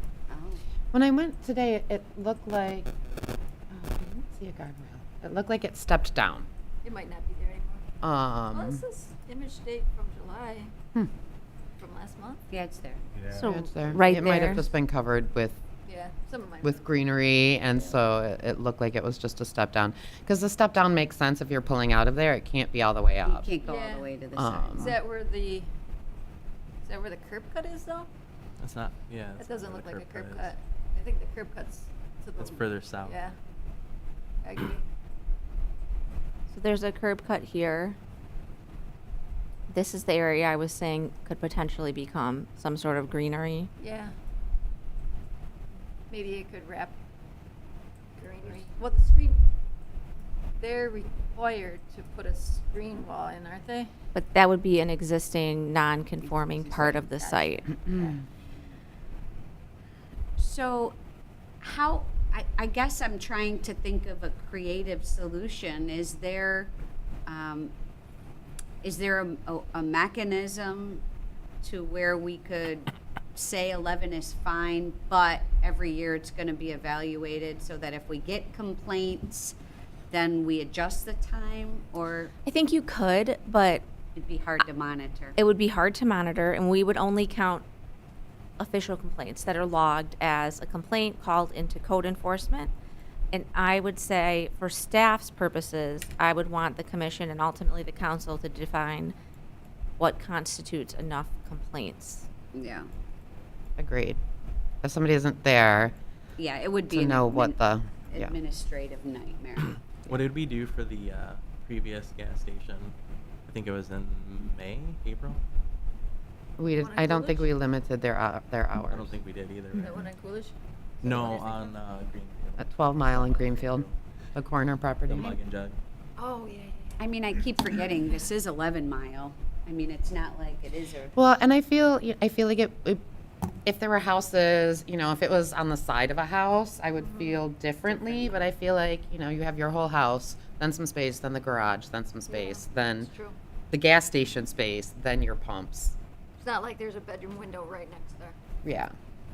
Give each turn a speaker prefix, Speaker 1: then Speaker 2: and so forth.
Speaker 1: Oh,
Speaker 2: When I went today, it, it looked like, oh, I didn't see a guardrail. It looked like it stepped down.
Speaker 3: It might not be there anymore. Well,
Speaker 2: Um,
Speaker 3: this is image date from July,
Speaker 2: hmm,
Speaker 3: from last month.
Speaker 1: Yeah, it's there.
Speaker 4: So
Speaker 2: it's there.
Speaker 4: right
Speaker 2: It might
Speaker 4: there.
Speaker 2: have just been covered with,
Speaker 3: Yeah, some of mine.
Speaker 2: with greenery, and so it, it looked like it was just a step down. Because the step down makes sense if you're pulling out of there, it can't be all the way
Speaker 1: You
Speaker 2: up.
Speaker 1: can't go all
Speaker 3: Yeah.
Speaker 1: the way to the side.
Speaker 2: Um,
Speaker 3: Is that where the, is that where the curb cut is though?
Speaker 5: That's not, yeah.
Speaker 3: That
Speaker 5: that's
Speaker 3: doesn't
Speaker 5: not
Speaker 3: look
Speaker 5: where
Speaker 3: like a
Speaker 5: the
Speaker 3: curb
Speaker 5: is.
Speaker 3: cut. I think the curb cut's to the.
Speaker 5: That's further south.
Speaker 3: Yeah. I agree.
Speaker 4: So there's a curb cut here. This is the area I was saying could potentially become some sort of greenery.
Speaker 3: Yeah. Maybe it could wrap greenery. Well, the screen, they're required to put a screen wall in, aren't they?
Speaker 4: But that would be an existing non-conforming part of the site. hmm.
Speaker 1: So how, I, I guess I'm trying to think of a creative solution. Is there, um, is there a, a- a mechanism to where we could say eleven is fine, but every year it's gonna be evaluated so that if we get complaints, then we adjust the time or
Speaker 4: I think you could, but
Speaker 1: it'd be hard to monitor?
Speaker 4: it would be hard to monitor and we would only count official complaints that are logged as a complaint called into code enforcement. And I would say for staff's purposes, I would want the commission and ultimately the council to define what constitutes enough complaints.
Speaker 1: Yeah,
Speaker 2: Agreed. If somebody isn't there
Speaker 1: yeah, it would be.
Speaker 2: to
Speaker 1: an
Speaker 2: know what
Speaker 1: admin-
Speaker 2: the, yeah.
Speaker 1: Administrative nightmare.
Speaker 5: What did we do for the uh, previous gas station? I think it was in May, April.
Speaker 2: We, did-
Speaker 3: Wanna
Speaker 2: I
Speaker 3: do
Speaker 2: don't think
Speaker 3: it?
Speaker 2: we limited their, hou- their hours.
Speaker 5: I don't think we did either.
Speaker 3: That
Speaker 5: right?
Speaker 3: one on Coolidge?
Speaker 5: No,
Speaker 3: Is that what you're
Speaker 5: on uh, Greenfield.
Speaker 2: At 12 Mile in Greenfield, the corner property.
Speaker 5: The mug and jug.
Speaker 3: Oh, yeah, yeah, yeah.
Speaker 1: I mean, I keep forgetting this is 11 mile. I mean, it's not like it is a.
Speaker 2: Well, and I feel I feel like it, it- if there were houses, you know, if it was on the side of a house, I would feel differently. But I feel like you know, you have your whole house, then some space, then the garage, then some space, then
Speaker 3: It's true.
Speaker 2: the gas station space, then your pumps.
Speaker 3: It's not like there's a bedroom window right next there.
Speaker 2: Yeah.